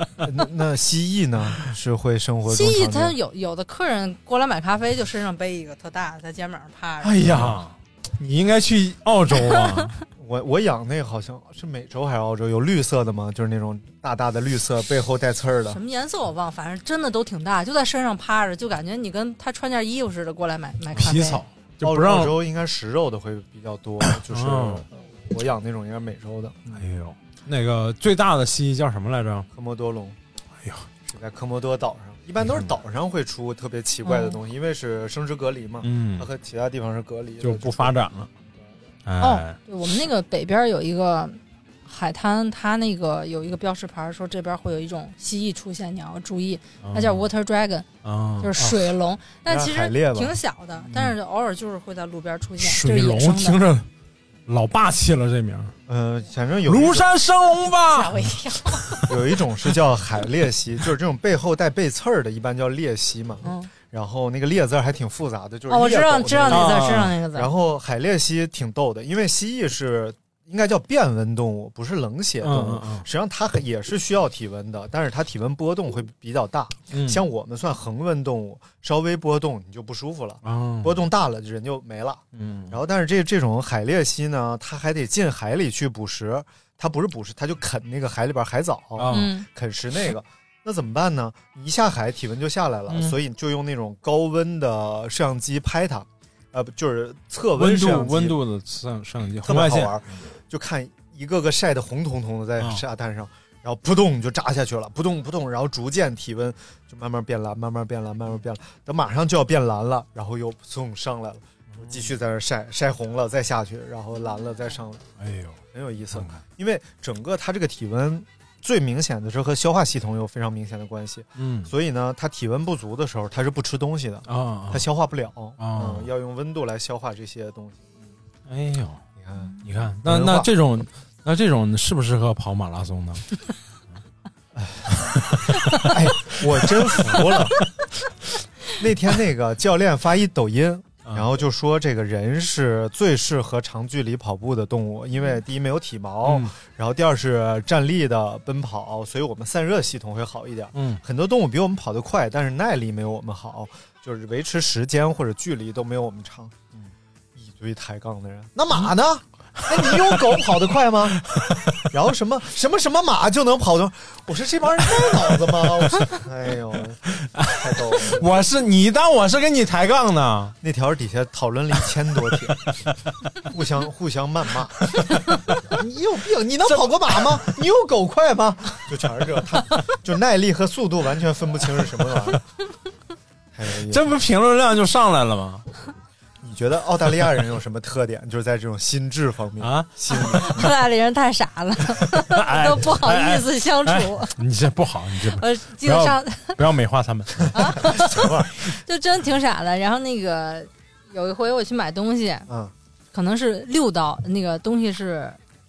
那那蜥蜴呢？是会生活蜥中蜴常它见有有的客人过来买咖啡，就身上背一个特大的，在肩膀上趴着。哎呀，嗯你应该去澳洲 啊！我我养那个好像是美洲还是澳洲，有绿色的吗？就是那种大大的绿色，背后带刺儿的什。么颜色我忘，反正真的都挺大，就在身上趴着，就感觉你跟他穿件衣服似的过来买买咖啡。皮草就澳不澳让，洲应该食肉的会比较 多，就是哦我养那种应该美洲的哎呦，那个最大的蜥蜴叫什么来着？科莫多龙。哎呦，是在科莫多岛上，一般都是岛上会出特别奇怪的东西，因为是生殖隔离嘛，嗯它，和其他地方是隔离的，就不发展了。哦哎，，对我们那个北边有一个海滩，它那个有一个标识牌说这边会有一种蜥蜴出现，你要注意，哦嗯它叫 water dragon，、啊，就是水龙，但其海实鬣吧挺小的，但是偶尔就是会在路边出嗯现，水就龙是野生听的。着老霸气了，这名儿嗯、反正有一种庐山升龙吓吧我一跳！有一种是叫海鬣蜥， 就是这种背后带背刺儿的，一般叫鬣蜥嘛。嗯，然后那个鬣字儿还挺复杂的，就是哦，我知猎狗道，那个知道啊那个字，知道那个字。然后海鬣蜥挺逗的，因为蜥蜴是应该叫变温动物，不是冷血动物。嗯嗯嗯实际上它也是需要体温的，但是它体温波动会比较大。嗯像我们算恒温动物，稍微波动你就不舒服了，啊，波动大了人就没了。嗯，然后，但是这这种海鬣蜥呢，它还得进海里去捕食，它不是捕食，它就啃那个海里边海藻，啊嗯，啃食那个。那怎么办呢？你一下海，体温就下来了，嗯所以就用那种高温的摄像机拍它，呃，不就是测温摄像度机温度的摄摄像机特红别外好线玩，就看一个个晒得红彤彤的在啊沙滩上，然后扑通就扎下去了，扑通扑通，然后逐渐体温就慢慢变蓝，慢慢变蓝，慢慢变蓝，等马上就要变蓝了，然后又送上来了，继续在那儿晒晒红了，再下去，然后蓝了再上来，哎呦，很有意思看。看因为整个它这个体温最明显的是和消化系统有非常明显的关系，嗯所以呢，它体温不足的时候，它是不吃东西的，啊啊它，消化不了，啊嗯，要用温度来消化这些东西。哎呦，你看，你看，那文化那这种，那这种适不适合跑马拉松呢？哎， 我真服了。 那天那个教练发一抖音，啊然后就说这个人是最适合长距离跑步的动物，因为第一没有体毛，嗯然后第二是站立的奔跑，所以我们散热系统会好一点。嗯很多动物比我们跑得快，但是耐力没有我们好，就是维持时间或者距离都没有我们长。一堆抬杠的人，嗯那马呢？哎，你有狗跑得快 吗？然后什么什么什么马就能跑得？我说这帮人带脑子吗？我说 哎呦，太逗了！我是你当我是跟你抬杠呢？那条底下讨论了一千多 天，互相互相谩骂。 你有病？你能跑过马 吗？你有狗快吗？就全是这，他就耐力和速度完全分不清是什么 玩意儿。太有意思了这不评论量就上来了吗？你觉得澳大利亚人有什么特点？就是在这种心智方面啊，心 克大理人太傻 了，哎都不好意思相处。哎你这不好，你这 不 我记得上 不要美化他们。什么玩意就真挺傻的。然后那个有一回我去买东西，儿？嗯啊，可能是六刀，那个东西是